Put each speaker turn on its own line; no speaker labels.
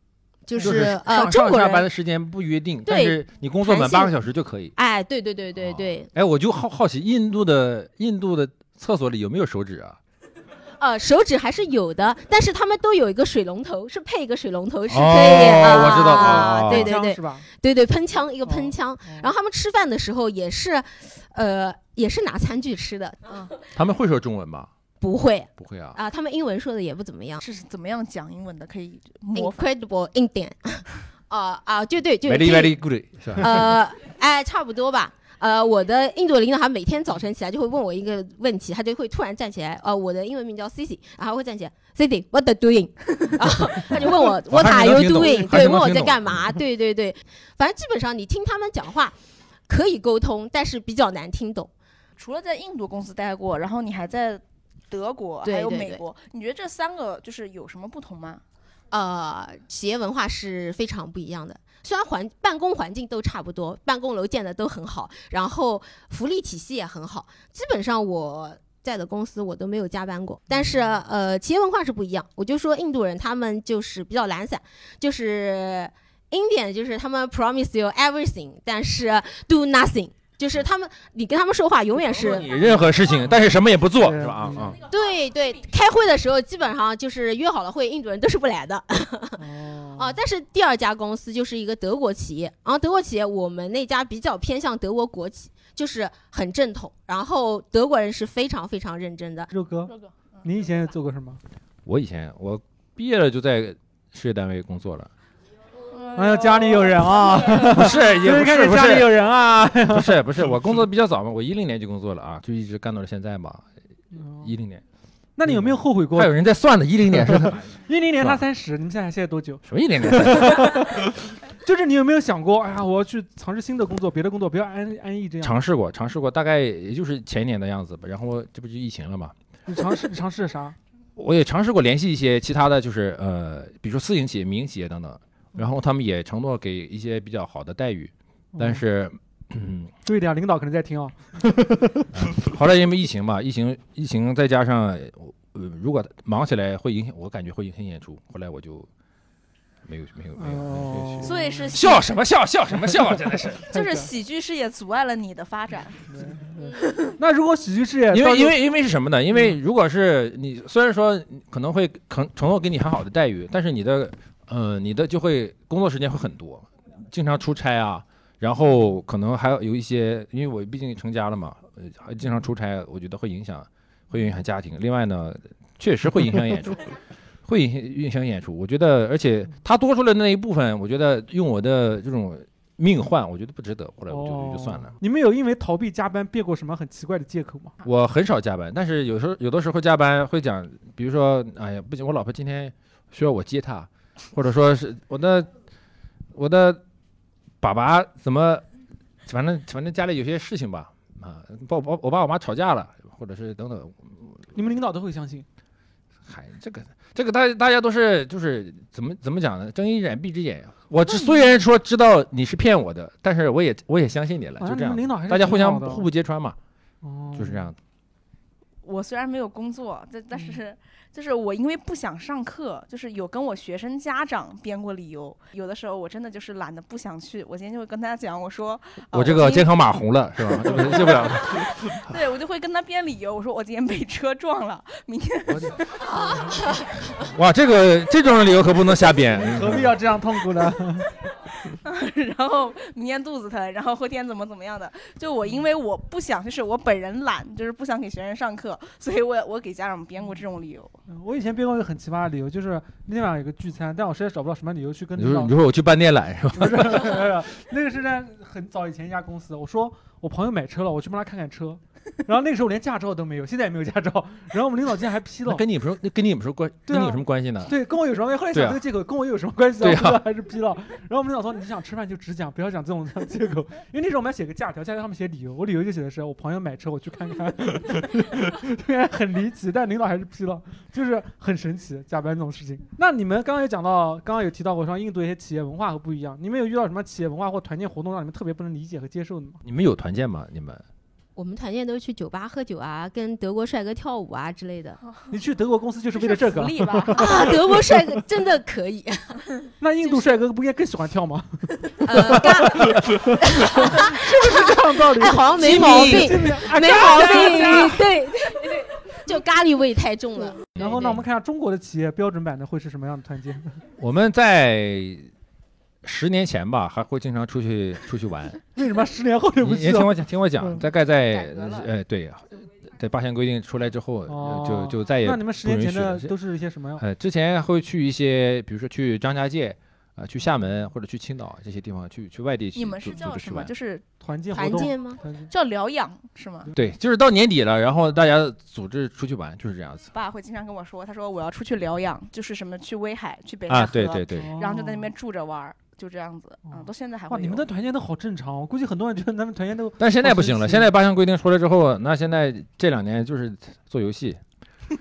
就
就是
呃，
上
中
上
国
下班
人，
的时间不约定，
对
但是你工作满
弹性
八个小时就可以。
哎，对对对对
哦
对，
哎，我就好好奇印度的印度的厕所里有没有手纸啊？
呃，手指还是有的，但是他们都有一个水龙头，是配一个水龙头是可以
哦
啊，
我知道哦
对
哦
对对
是，吧？
对对，喷枪一个喷
哦
枪，
哦
然后他们吃饭的时候也是，呃，也是拿餐具吃的，
啊
嗯
他们会说中文吗？
不会
不会啊。
啊、他们英文说的也不怎么样。
是怎么样讲英文的？可以模仿
Incredible Indian，啊啊，就对，就
Very
可以
very good 是吧？
呃，哎，差不多吧。呃，我的印度领导他每天早晨起来就会问我一个问题，他就会突然站起来。呃，我的英文名叫 Cici，然后会站起来，Cici，What are doing？然后他就问 我 What
还
are
是
you
能听懂
doing？
还
对，
是能
问我在
听懂
干嘛？对对对，反正基本上你听他们讲话可以沟通，但是比较难听懂。
除了在印度公司待过，然后你还在德国，
对
还有
对
美
对
国，你觉得这三个就是有什么不同吗？
呃，企业文化是非常不一样的。虽然环办公环境都差不多，办公楼建的都很好，然后福利体系也很好，基本上我在的公司我都没有加班过。但是呃，企业文化是不一样。我就说印度人他们就是比较懒散，就是 Indian 就是他们 promise you everything，但是 do nothing，就是他们你跟他们说话永远是
你任何事情，但是什么也不做，
对
是吧？啊
嗯
啊，
对对，开会的时候基本上就是约好了会，印度人都是不来的。
哦
哦，但是第二家公司就是一个德国企业，然后德国企业我们那家比较偏向德国国企，就是很正统，然后德国人是非常非常认真的。
肉哥，
这个
你以前也做过什么？
我以前我毕业了就在事业单位工作了，
哎呀，家里有人啊，
不 是，也
就是
不
看
是，
见
不
家里
是，
有人啊。
不是，不是，我工作比较早嘛，我一零年就工作了啊，就一直干到了现在嘛，一零年。
那你有没有后悔过
还？有人在算 的，一零年是什
一零年他
是
三十，你们现在现在多久？
么一零年？
就是你有没有想过，哎呀，我要去尝试新的工作，别的工作不要安安逸这样。
尝试过，尝试过，大概也就是前年的样子吧。然后这不就疫情了嘛，
你尝试你尝试啥？
我也尝试过联系一些其他的就是呃，比如说私营企业、民营企业等等，然后他们也承诺给一些比较好的待遇，但是。嗯，
注意点，领导可能在 听啊。
后来因为疫情嘛，疫情疫情再加上，呃，如果忙起来会影响，我感觉会影响演出。后来我就没有没有没有没有去。
所以是喜
笑什么笑？笑什么笑？哦啊 真的是，
就是喜剧事业阻碍了你的发展。
那如果喜剧事业，
因
到
为
时
因
候嗯
为因为是什么呢？因为如果是你虽然说可能会承承诺给你很好的待遇，但是你的呃你的就会工作时间会很多，经常出差啊，然后可能还有一些，因为我毕竟成家了嘛，呃还经常出差，我觉得会影响会影响家庭。另外呢，确实会影响演 出。会影响影响演出，我觉得，而且他多出来的那一部分，我觉得用我的这种命换，我觉得不值得。后来我就、就算了
哦。。你们有因为逃避加班变过什么很奇怪的借口吗？
我很少加班，但是有时候有的时候加班会讲，比如说，哎呀，不行，我老婆今天需要我接她，或者说是我的我的爸爸怎么，反正反正家里有些事情吧，啊，爸我我爸我妈吵架了，或者是等等，
你们领导都会相信。
嗨，这个这个大大家都是就是怎么怎么讲呢？睁一只眼闭一只眼呀。我之虽然说知道你是骗我的，但是我也我也相信你了，
好
就
像你
这样
们，领导还是
大家互相
挺好的
互不揭穿嘛，
哦
就是这。样的。
我虽然没有工作，但但
嗯
是就是我因为不想上课，就是有跟我学生家长编过理由。有的时候我真的就是懒得不想去，我今天就会跟他讲，我说、呃
我这
哦
个
今
健康码红了是吧？这不这不了。
对我就会跟他编理由，我说我今天被车撞了，明天
哇，这个这种理由可不能瞎编。嗯
何必要啊这样痛苦呢？
然后明天肚子疼，然后后天怎么怎么样的。就我因为我不想，就是我本人懒，就是不想给学生上课，所以我我给家长编过这种理由。
我以前编过一个很奇葩的理由，就是那天晚上有个聚餐，但我实在找不到什么理由去跟
你
领
说
导
你说我去半夜懒是吧？
不是，不是那个是在很早以前一家公司，我说我朋友买车了，我去帮他看看车。然后那个时候我连驾照都没有，现在也没有驾照。然后我们领导竟然还批
那
了，
跟你有什么跟你有什么关
对啊
跟你有什么关系呢？
对，跟我有什么？后来
对
想
啊
这个借口跟我有什么关系啊？
对
我
啊
后来还是批了。然后我们领导说你想吃饭就只讲，不要讲这种借口。因为那时候我们要写个假条，假条上面写理由，我理由就写的是我朋友买车，我去看 看。虽然很离奇，但领导还是批了，就是很神奇假扮这种事情。那你们刚刚有讲到，刚刚有提到过说印度一些企业文化和不一样，你们有遇到什么企业文化或团建活动让你们特别不能理解和接受的吗？
你们有团建吗？你们
我们团建都是去酒吧喝酒啊，跟德国帅哥跳舞啊之类的
你去德国公司就是为了
这
这
是哦福
个？
利 吧？
啊。德国帅哥真的可以，
那印度帅哥不应该更喜欢跳吗？
呃，干
是这样的道理。
哎好像没毛病，
这边
没毛病，对对 对，就咖喱味太重了。
然后呢，我们看一下中国的企业标准版的会是什么样的团建？
我们在十年前吧，还会经常出去出去 玩。
为什么十年后就
你
不
你
去
听
了？
我讲，听我讲，
嗯
大概在
改革了
呃对，在八项规定出来之后，
哦
呃就就再也
那你们十年前的
不允许
都是一些什么呀？
呃之前会去一些，比如说去张家界。啊，去厦门或者去青岛这些地方，去去外地去
你们是
组组
叫
织
什
去
么？
玩
就是
团建活
团
动？
建吗？
团建
叫疗养是吗？
对，就是到年底了，然后大家组织出去玩，就是这样子
我爸会经常跟我说，他说我要出去疗养，就是什么去威海、去北戴河，
啊。对对对，
然后就在那边。住着玩儿，就这样子。
哦
嗯，到现在还
哇，
会有。
你们的团建都好正常哦，我估计很多人觉得咱们团建都
但是现在不行
好
了，
神奇
现在八项规定出来之后，那现在这两年就是做 游戏，